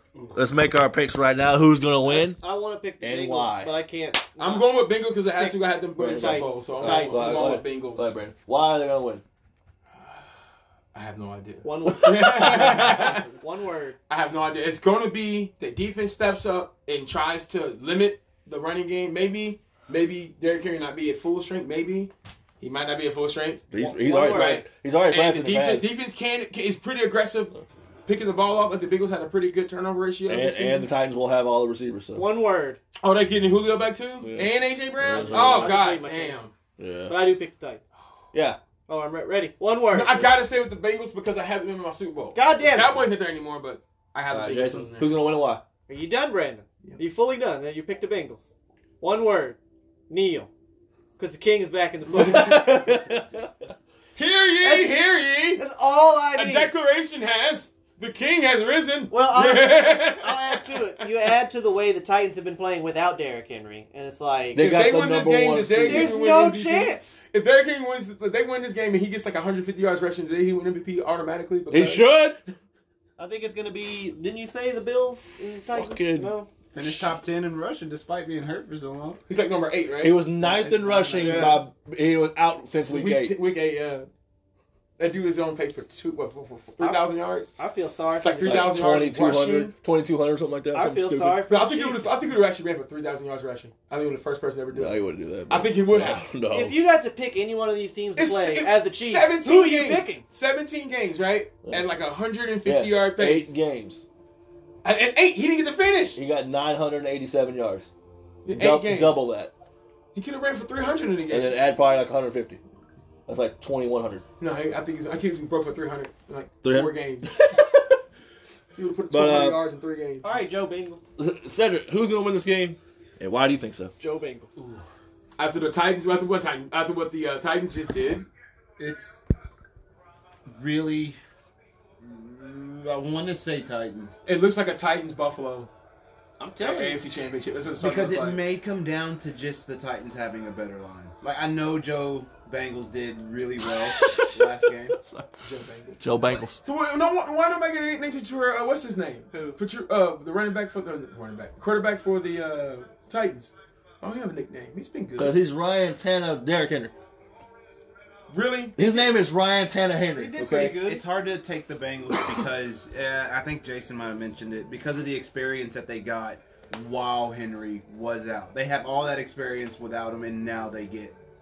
Let's make our picks right now. Who's gonna win? I want to pick the And Bengals, why? but I can't. I'm going with Bengals because I had to. I had them put in Tight. Super Bowl, so I'm Tight. going, I'm going with Go ahead, Bengals. Brandon. Why are they gonna win? I have no idea. One word. I one word. have no idea. It's going to be the defense steps up and tries to limit the running game. Maybe, maybe Derrick Henry not be at full strength. Maybe he might not be at full strength. He's, he's One already word. right. He's already And the blasting the defense, pads. defense can, can is pretty aggressive, picking the ball off. Like the Bengals had a pretty good turnover ratio. And, this season. and the Titans will have all the receivers. So. One word. oh, they're getting Julio back too, Yeah. and AJ Brown. Yeah, Oh yeah. god, Yeah. damn! Yeah. But I do pick the Titans. Yeah. Oh, I'm re- ready. One word. I gotta stay with the Bengals because I have them in my Super Bowl. God damn it. Cowboys ain't there anymore, but I have All right, the Bengals. Jason, in there. who's gonna win and why? Are you done, Brandon? Are you fully done? You picked the Bengals. One word. Kneel. Because the king is back in the foot. Hear ye, That's- hear ye! That's all I A need. declaration has the king has risen. Well, I'll- I'll add to it. You add to the way the Titans have been playing without Derrick Henry, and it's like They If got they the win this number game, one does Derrick seed. there's Henry win no MVP? chance. If Derrick King wins, if they win this game and he gets like 150 yards rushing, did he win MVP automatically? He Because- should. I think it's gonna be. Didn't you say the Bills and Titans? Fucking- No. Finished top ten in rushing despite being hurt for so long. He's like number eight, right? He was ninth in rushing. Yeah. By, he was out since week week eight. Week eight, yeah. That dude is on pace for two, what, for, for, for 3,000 yards. I feel sorry for Like the 3,000 Chiefs. Like yards rushing. 2200, 2200, something like that. I something feel stupid. sorry for No, I the think he would. Chiefs. I think he would actually ran for 3,000 yards rushing. I think he was the first person to ever do No, it. he wouldn't do that. I think he would No, have. No. If you got to pick any one of these teams to play it- as the Chiefs, 17 who are you games, picking? 17 games, right? Yeah. At like a 150 Yeah, yard pace. Eight games. At, at eight, he didn't get to finish. He got 987 yards. Eight Dou- games. Double that. He could have ran for 300 in the game. And then add probably like 150. That's like 2100. no, he, I think he's, I think he broke for 300 in like 300? four games. he would put But, 200 uh, yards in three games. All right, Joe Bingle. Cedric, who's going to win this game? And why do you think so? Joe Bingle. After the Titans, after what Titan, after what the uh, Titans just did, It's really. I want to say Titans it looks like a Titans Buffalo I'm telling you. AFC Championship. That's what it's because it like. may come down to just the Titans having a better line. Like I know Joe Bengals did really well last game. Joe Bengals. Joe Bengals. So why- no, why why don't I get a nickname for Tru- uh, what's his name? Who? For Tru- uh, the running back for the running back quarterback for the uh, Titans. I don't have a nickname. He's been Because good. he's Ryan Tanner Derrick Henry. Really? His name is Ryan Tanner Henry. He did okay? pretty good. It's hard to take the Bengals because uh, I think Jason might have mentioned it because of the experience that they got while Henry was out. They have all that experience without him, and now they get